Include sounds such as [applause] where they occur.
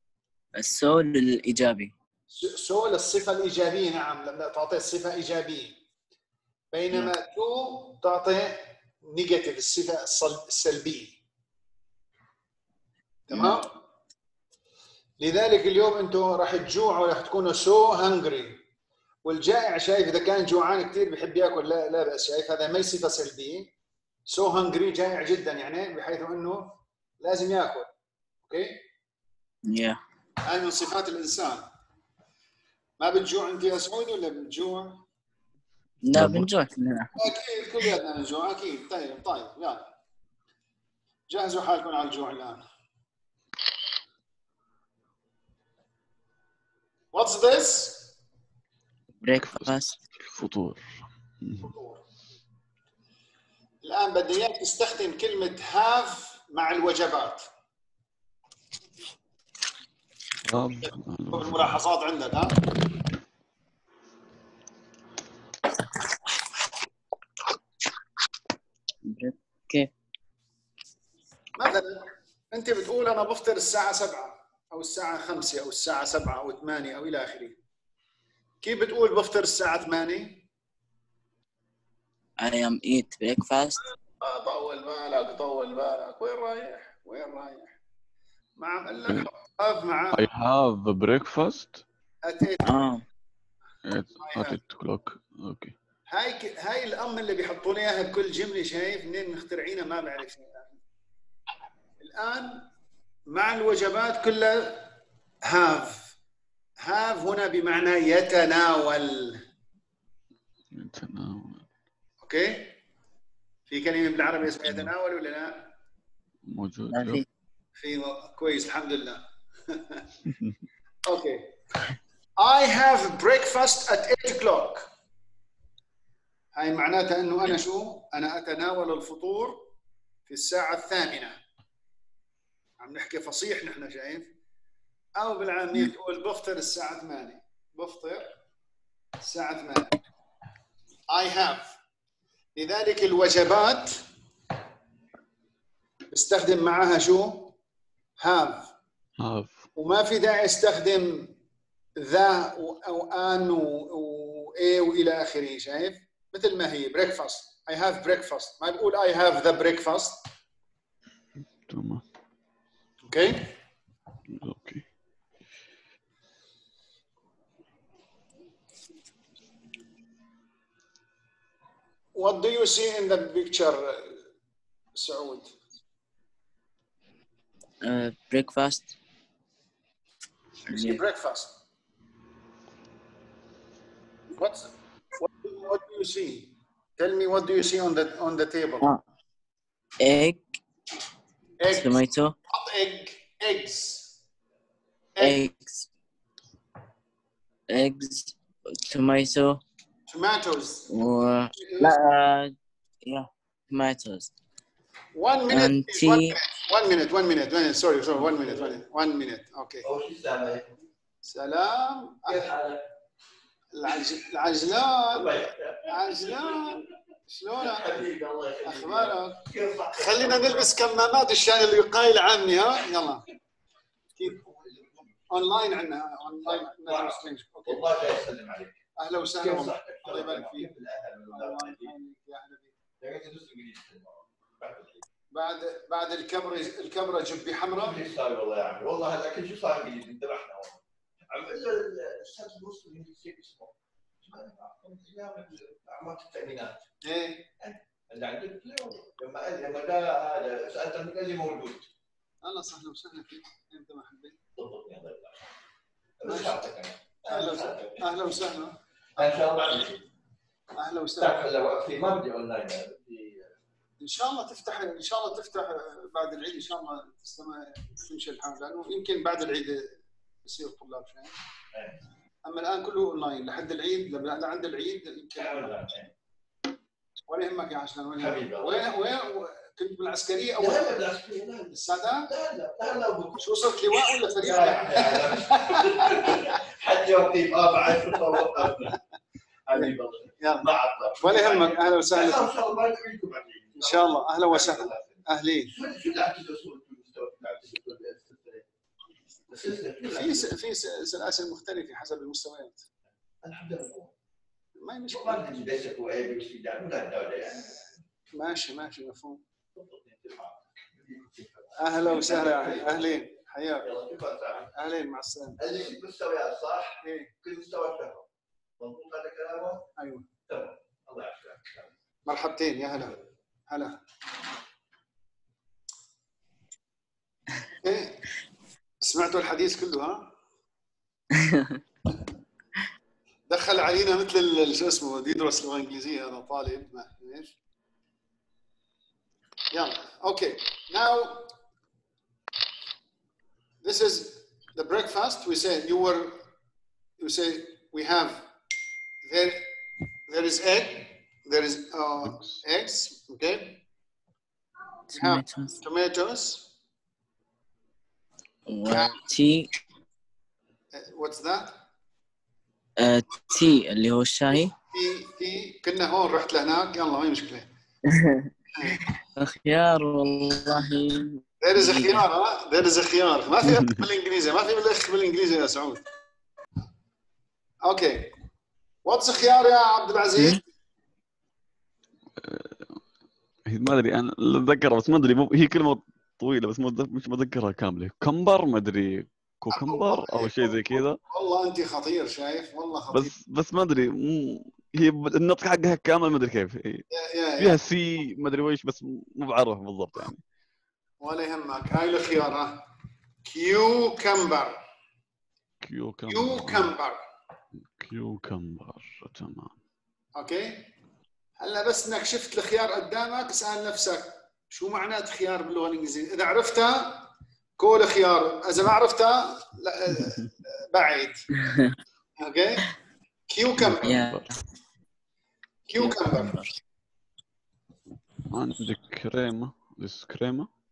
السو للإيجابي سو للصفة الإيجابية نعم لما تعطي الصفة إيجابية. بينما تو تعطي نيجاتيف الصفة الصل- السلبية. تمام؟ لذلك اليوم أنتم راح تجوعوا راح تكونوا سو هنجري والجائع شايف إذا كان جوعان كثير بحب يأكل. لا لا بأس شايف هذا ما هي صفه سلبية. سو هنجري جائع جدا يعني بحيث إنه لازم يأكل. أوكي؟ يا هاي من صفات الإنسان. ما بتجوع أنت يا سعود ولا بتجوع؟ لا بنجوع كلنا. أكيد كلياتنا نجوع أكيد. طيب طيب يلا. جهزوا حالكم على الجوع الآن. What's this? بريكفاست الفطور الآن بدي إياك تستخدم كلمة have مع الوجبات. الملاحظات عندك ها؟ كيف؟ مثلا أنت بتقول أنا بفطر الساعة 7 أو الساعة 5 أو الساعة 7 أو 8 أو إلى آخره. كيف بتقول بفطر الساعة 8؟ I am eat breakfast. آه طول بالك طول بالك. وين رايح؟ وين رايح؟ ما عم أقول لك have مع؟ I have breakfast. أتيت. آه. At, at 8 o'clock. أوكي هاي ك... هاي الأم اللي بيحطوا لنا إياها بكل جمله شايف منين مخترعينها؟ ما بعرف الآن مع الوجبات كلها هاف هاف هنا بمعنى يتناول يتناول أوكي في كلمة بالعربي اسمها يتناول ولا لا موجود في كويس الحمد لله [laughs] Okay. I have breakfast at 8 o'clock. هاي معناتها إنه أنا شو؟ أنا أتناول الفطور في الساعة الثامنة. عم نحكي فصيح نحن شايف؟ أو بالعامية تقول بفطر الساعة 8. بفطر الساعة 8. I have. لذلك الوجبات بستخدم معها شو؟ have. have وما في داعي استخدم ذا أو آن واي وإلى آخره شايف مثل ما هي بريكفاست I have breakfast ما بقول I have the breakfast تمام Okay? Okay. What do you see in the picture, uh, Saud? Uh, breakfast. Yeah. breakfast. What's, what, what do you see? Tell me what do you see on the on the table? Uh, egg, Eggs. Tomato. Egg. Eggs. Eggs. Eggs. Tomato. Tomatoes. Or, uh, yeah, tomatoes. One minute, one minute. One minute. One minute. One minute. Sorry. Sorry. One minute. One minute. One minute. Okay. سلام العجلان العجلان شلونك؟ أخبارك؟ خلينا نلبس كمامات عشان اللي يقايل عني ها؟ يلا. كيف؟ أونلاين عندنا أونلاين. عندنا أوكي. والله جاي اسلم عليك. أهلا وسهلا؟ الله يبارك فيك. يا بعد. بعد الكبره الكبرة جبي حمراء. إيش صاير والله يا عمي. والله هذا كل شيء صار إنجليزي؟ انتبهنا والله عم إلا الأستاذ المسلم اسمه اعمال التامينات إيه اللي عندك لما لما جاء هذا سالت لي موجود أهلا وسهلا فيك انت ما حبيت شاطرك أنا. أهلا وسهلا ان شاء الله أهلا وسهلا وقتي ما بدي اونلاين ان شاء الله تفتح ان شاء الله تفتح بعد العيد ان شاء الله تمشي الحال لأنه يمكن بعد العيد يصير طلاب إيه. أما الآن كله أونلاين لحد العيد لعند العيد يمكن اونلاين ولا يهمك يا عشان وين. وين؟ وين كنت بالعسكرية لا اول لا لا لا. السادات لا لا لا أبوك. شو صرت لواء ولا فريق؟ لا لا لا. حتى وقتي آه بعد. حبيبي الله. ما ولا يهمك. أهلا إن وسهلا إن شاء الله. أهلا وسهلا. أهلين. شو شو اللي عم تدرسون في المستوى اللي عم تدرسون بالسلسلة؟ السلسلة شو اللي عم في س- في سلاسل مختلفة حسب المستويات. الحمد لله. ما مشكله يعني. ماشي ماشي مفهوم. [laughs] أهلا وسهلا. أهلين. حياك. أهلين مع السلامة. اللي في مستويات صح؟ إيه. كل مستوى شهر مضبوط هذا كلامه؟ أيوه. تمام. الله يعافيك. مرحبتين. يا هلا. هلا. [laughs] إيه. سمعتوا الحديث كله ها؟ دخل علينا مثل ال- شو اسمه بده يدرس لغه انجليزيه هذا طالب ما إيش يلا أوكي now this is the breakfast we say you were you say we have there there is egg there is uh, eggs okay tomatoes, tomatoes what's that? Uh, tea اللي هو الشاي في في كنا هون رحت لهناك. يلا ما هي مشكلة. [laughs] خيار والله. Is a خيار ها؟ Is a خيار. ما في اخ بالإنجليزي. ما في بالاخ بالإنجليزي يا سعود. أوكي واتس خيار يا عبد العزيز؟ هي ما أدري أنا اتذكرها بس ما أدري مو- هي كلمة طويلة بس مش متذكرها كاملة. كمبر؟ ما أدري. كوكمبر أو شيء زي كذا. والله انت خطير شايف والله خطير. بس بس ما أدري. هي النطق حقها كامل ما أدري كيف. فيها. سي ما أدري ويش بس مو بعرف بالضبط يعني. ولا يهمك. هاي الخيار ها كيوكمبر. كيوكمبر. كيوكمبر. كيوكمبر. تمام. أوكي؟ هلا بس إنك شفت الخيار قدامك اسأل نفسك. شو معنات خيار باللغة الإنجليزية؟ إذا عرفتها كول خيار. إذا ما عرفتها لا بعيد. أوكي؟ كيوكمبر كيوكمبر عندك كريمة؟ بس كريمة؟